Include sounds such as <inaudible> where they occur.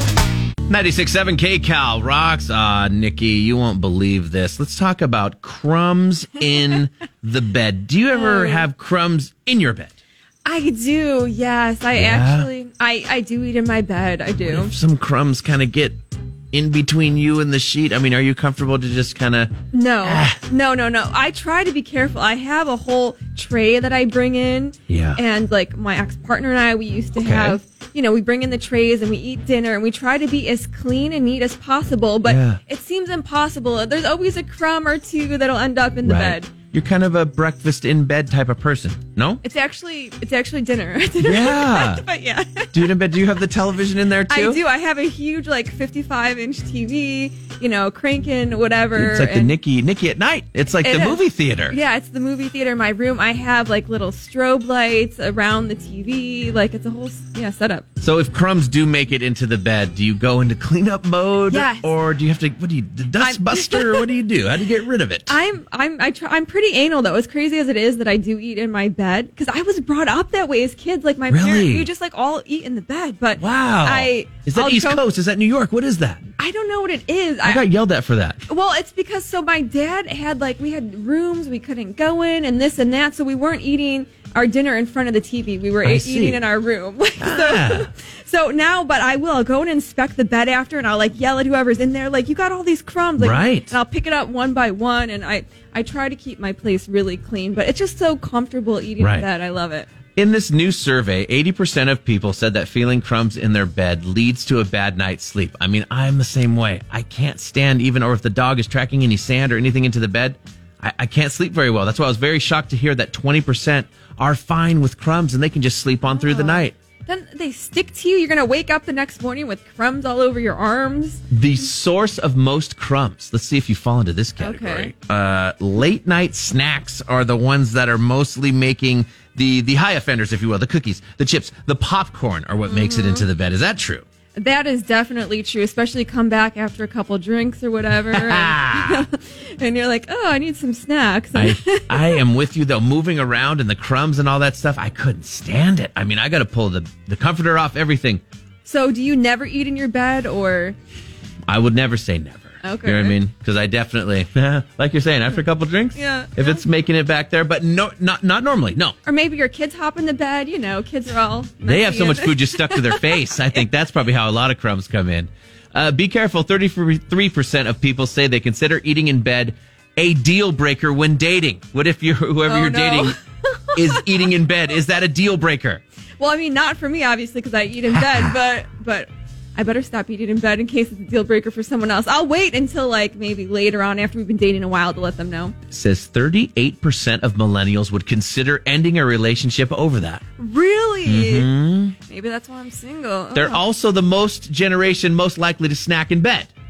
96.7 KCal rocks. Ah, Nikki, you won't believe this. Let's talk about crumbs <laughs> in the bed. Do you Oh. ever have crumbs in your bed? I do. Yes, I actually, I I do eat in my bed. I do. If some crumbs kind of get in between you and the sheet, I mean, are you comfortable to just kind of No, Ah. no, no, no. I try to be careful. I have a whole tray that I bring in. Yeah. And like my ex partner and I, we used to Okay. have, you know, we bring in the trays and we eat dinner and we try to be as clean and neat as possible. But Yeah. it seems impossible. There's always a crumb or two that'll end up in the bed. You're kind of a breakfast in bed type of person, no? It's actually, it's actually dinner. <laughs> Dinner. Yeah. but yeah. <laughs> Dude, in bed, do you have the television in there too? I do. I have a huge, like, 55 inch TV, you know, cranking, whatever. It's like the and- Nikki, Nikki at night. It's like It the is. movie theater. Yeah, it's the movie theater in my room. I have like little strobe lights around the TV. Like it's a whole yeah setup. So if crumbs do make it into the bed, do you go into cleanup mode, Yes. or do you have to? What do you the dust I'm- buster? or what do you do? How do you get rid of it? I'm I'm I try, I'm pretty anal though. As crazy as it is that I do eat in my bed because I was brought up that way as kids. Like my parents, Really? you just like all eat in the bed. But wow. I is that I'll East go- Coast? Is that New York? What is that? I don't know what it is. I, got yelled at for that. Well, it's because so my dad had like we had rooms we couldn't go in and this and that, so we weren't eating our dinner in front of the TV. We were I e- see. eating in our room. <laughs> so, Ah. so now, but I will I'll go and inspect the bed after, and I'll like yell at whoever's in there, like you got all these crumbs, like, Right. And I'll pick it up one by one, and I I try to keep my place really clean, but it's just so comfortable eating Right. that. I love it. In this new survey, 80% of people said that feeling crumbs in their bed leads to a bad night's sleep. I mean, I'm the same way. I can't stand even, or if the dog is tracking any sand or anything into the bed, I, I can't sleep very well. That's why I was very shocked to hear that 20% are fine with crumbs and they can just sleep on Oh. through the night. Then they stick to you. You're gonna wake up the next morning with crumbs all over your arms. The source of most crumbs. Let's see if you fall into this Okay. category. Uh, late night snacks are the ones that are mostly making the, the high offenders, if you will, the cookies, the chips, the popcorn are what makes Mm-hmm. it into the bed. Is that true? That is definitely true, especially come back after a couple drinks or <laughs> whatever. and, <laughs> and you're like, oh, I need some snacks. Ah, I, I am with you though. Moving around and the crumbs and all that stuff, I couldn't stand it. I mean, I got to pull the, the comforter off everything. <laughs> so, do you never eat in your bed or? I would never say never. Okay. You know what I mean? Because I definitely, <laughs> like you're saying, after a couple drinks, Yeah. if it's making it back there, but no, not not normally. No, Or maybe your kids hop in the bed, you know, kids are all. they have messy so and- much food just stuck to their face. I think that's probably how a lot of crumbs come in. Uh, be careful. Thirty-three percent of people say they consider eating in bed a deal breaker when dating. What if you, whoever Oh, you're no. dating, <laughs> is eating in bed? Is that a deal breaker? <laughs> Well, I mean, not for me, obviously, because I eat in <laughs> bed, but but I better stop eating in bed in case it's a deal breaker for someone else. I'll wait until like maybe later on after we've been dating a while to let them know. says 38% of millennials would consider ending a relationship over that. Really? Maybe that's why I'm single. Mm-hmm. They're Oh. also the most generation most likely to snack in <laughs> bed.